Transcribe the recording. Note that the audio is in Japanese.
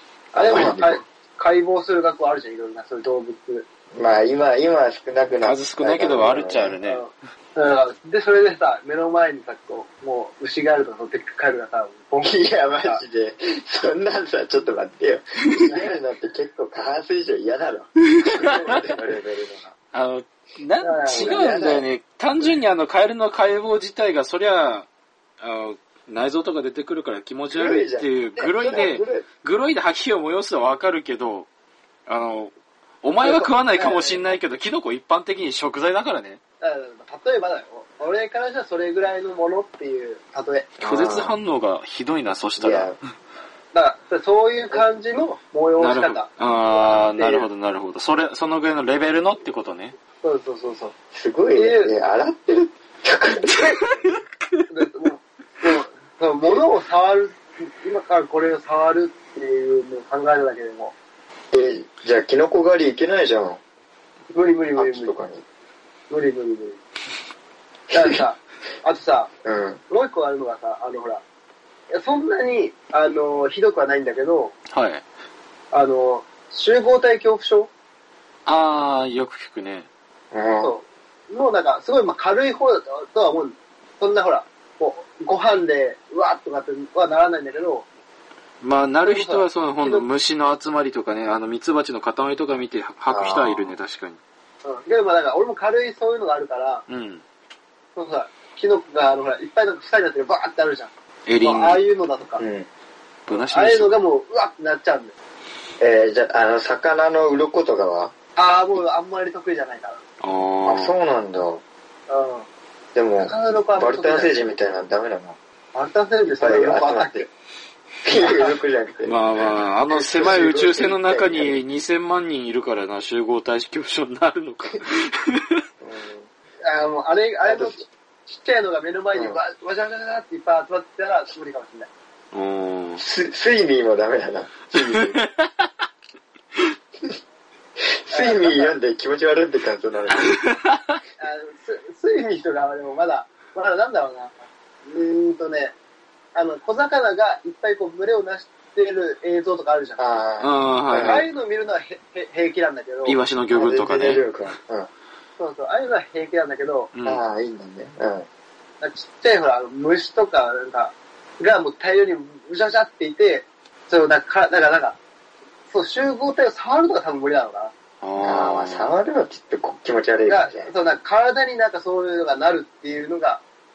あれもまあ解解剖する学校あるじゃん、いろんな、そういう動物。まあ今、今は少なくな数少ないけどあるっちゃあるね。うん。で、それでさ、目の前にさ、こう、もう、牛があるとか、でっかいのがさ、ボンっていや、マジで。そんなんさ、ちょっと待ってよ。嫌になって結構過半数以上嫌 だろ。レベルあの、な、はい違うんだよね。単純にあの、カエルの解剖自体が、そりゃ、あの、内臓とか出てくるから気持ち悪いっていう、グロいで、グロいで吐き気を催すのはわかるけど、あの、お前は食わないかもしんないけど、キノコ一般的に食材だからね。例えばだよ。俺からじゃそれぐらいのものっていう例え。拒絶反応がひどいな、そしたいらや。、だから、そういう感じの模様なのる仕ほど方。。ああ、なるほど。ど、なるほど。それ、そのぐらいのレベルのってことね。そうそうそうそう。すごいね。ね洗ってるでもう、もうその物を触る、今からこれを触るっていうのを考えるだけでも、え、じゃあ、キノコ狩りいけないじゃん。無理無理無理秋無と理。かに。無理無理無理。だからさ、あとさ、うん。もう一個あるのがさ、あのほら、いやそんなに、あの、ひどくはないんだけど、はい。あの、集合体恐怖症ああ、よく聞くね。うん。そう。もうなんか、すごいまあ軽い方だととは思う。そんなほら、こう、ご飯で、うわーっとかってはならないんだけど、まあ、なる人はその本の虫の集まりとかね、あの、蜜蜂の塊とか見て吐く人はいるね、確かに。うん。でもまあなんか、俺も軽いそういうのがあるから、うん。そのほら、キノコが、あのほら、いっぱいなんか房になってるバーってあるじゃん。エリンまあああいうのだとか、うん。となしああにいうのがもう、うわってなっちゃうんで。えー、じゃあ、あの、魚の鱗とかはああ、もうあんまり得意じゃないかああ、ーそうなんだ。ら。うん。でも、魚の皮バルタン星ジ。人みたいなのダメだな。バルタン星人でそそれれよがく集わまかっっててるる。。鱗じゃなくて。まあまあ、あの狭い宇宙船の中に2000万人いるからな、集合体恐怖症になるの か。うあーもうあれ、あれのあちちっちゃいのが目の前にうんわ、わじゃわじゃわじゃっていっぱい集まってたら無理かもしれない。うん。ん、ススイミーもダメだな。スイミー。スイミー読んで気持ち悪いって感想になる。あのすスイミーとかはでもまだ、まだなんだろうな。うーんとね、あの、小魚がいっぱいこう群れをなしてる映像とかあるじゃん。ああああ。あ、はいあはい。いうのを見るのはへへ平気なんだけど、イワシの魚群とかね。全然大丈夫かそうそう、ああいうのは平気なんだけど、ううんん。。ああ、いいんだね。うん。なんかちっちゃいほら、あの虫とか、なんか、がもう大量にむしゃむしゃっていて、そう、なんか、なんか、なんか、そう、集合体を触るのが多分無理なのかああ、まああ、あ、触るのはちょっとこ気持ち悪な。いかがもしれない、。そう、なんか体になんかそういうのがなるっていうのが、